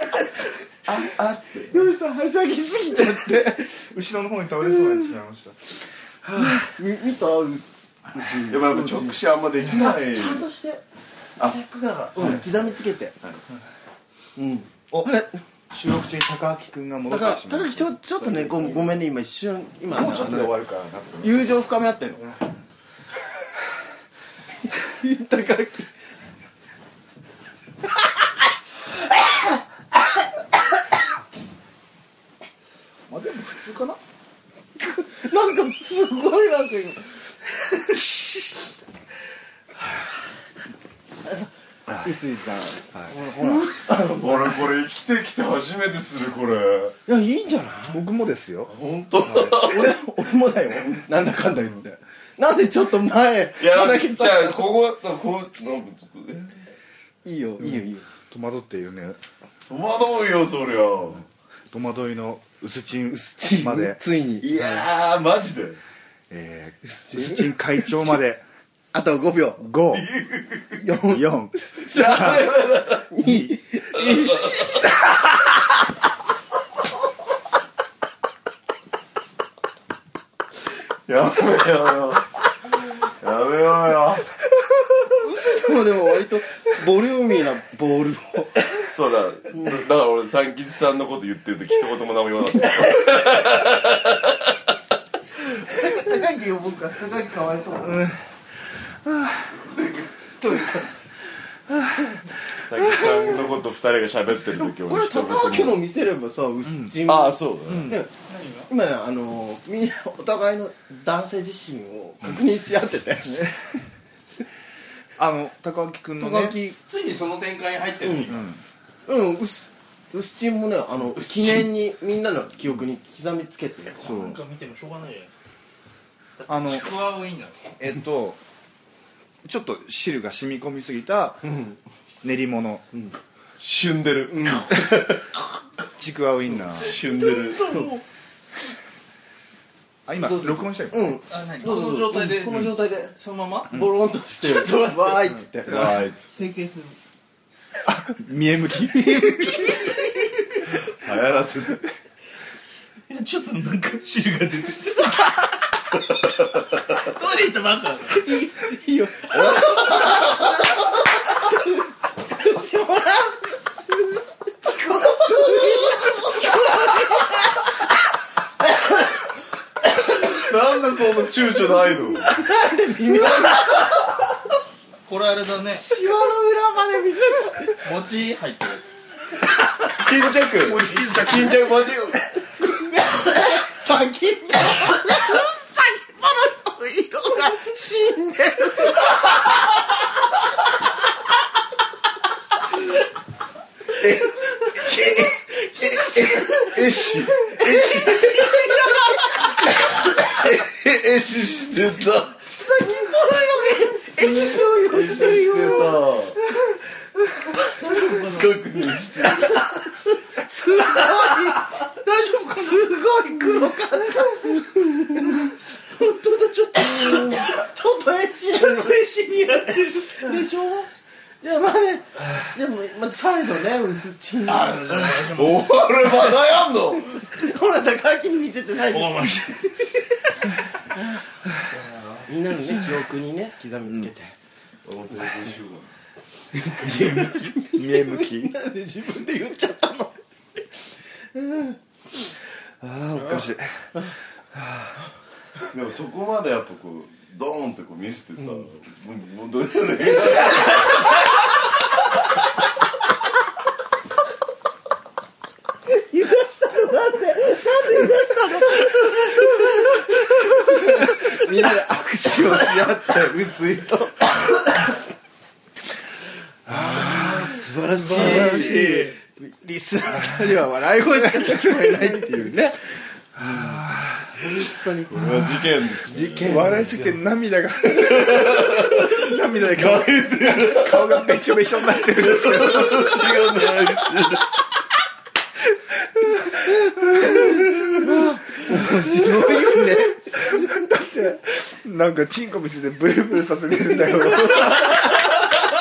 うすいさんはしゃぎすぎちゃって 後ろの方に倒れそうになってしまいましたみ見たうすやっぱやっぱ直視あんまできないちゃんとしてせっかくだからうん刻みつけてうんあれ収録中に高木君が戻だってからしまう高木ちょちょっとねごごめんね今一瞬今もうちょっとで終わるからなあの友情深め合ってんの 高木まあでも普通かな なんかすごいなんか今薄井さん、ほらほ俺これ生きてきて初めてするこれらいやいいんじゃない僕もですよ本当だ俺俺もだよなんだかんだ言ってなんでちょっと前いや鼻じ毛ゃ刺したあここだったらこうつなんかいいよいいよいいよ戸惑っているね戸惑うよそりゃ戸惑いの薄チン薄チまーでム、ついにいやーマジでえー、薄チンチン会長 まであと5秒4 543 2やめようよやめようよもうでも割とボリューミーなボールをそうだだから俺三吉さんのこと言ってると一言も何も言わなかった高木呼ぼうか高木かわいそうというか三吉さんのこと二人が喋ってる時これ俺一言も高木も見せればさ薄チームああそうだねね今ねあのみんなお互いの男性自身を確認し合っててあの高木君のね高木ついにその展開に入ってるの今、うんうすうすちんもねあの記念にみんなの記憶に刻みつけてそうなんか見てもしょうがないじゃなあいのちくわ多いんだろえっとちょっと汁が染み込みすぎたん練り物、旬でるちくわウインナー旬でるあ今録音したよ、うんあ何どこうぞの状態でうんこの状態でそのままボロンとしてるわーいっつってわーいつ整形する見え向き流行らせていやちょっとなんか汁が出てるトイレ行ったばっかだからいいようすちんもなちくわなんでそんな躊躇ないのこれあれだねシワの裏まで見せる餅入ってるや巾着もう一着巾着マジ先っぽ先っぽの色が死んでるえしえしえしして先ったぽの色が液晶色してるよしてた確認してたすごい大丈夫かすごい黒かった本当だちょっとちょっと怪しいちょっと怪しいやってるでしょいやまあねでも、まあ、再度ね薄チンほつ俺まだやんのら高木に見せてないお前みんなのね記憶に ね刻みつけて、見え向きなんで自分で言っちゃったのああおかしいでもそこまでやっぱこうドーンってこう見せてさ、もうどうやねみんなで握手をし合って薄いとああ素晴らしいリスナーさんには笑い声しか聞こえないっていうねこれは事件ですね笑いすぎて涙が 涙で顔顔がべちょべちょになってるんですけど面白いよねなんかチンコ見せてブルブルさせてるんだよ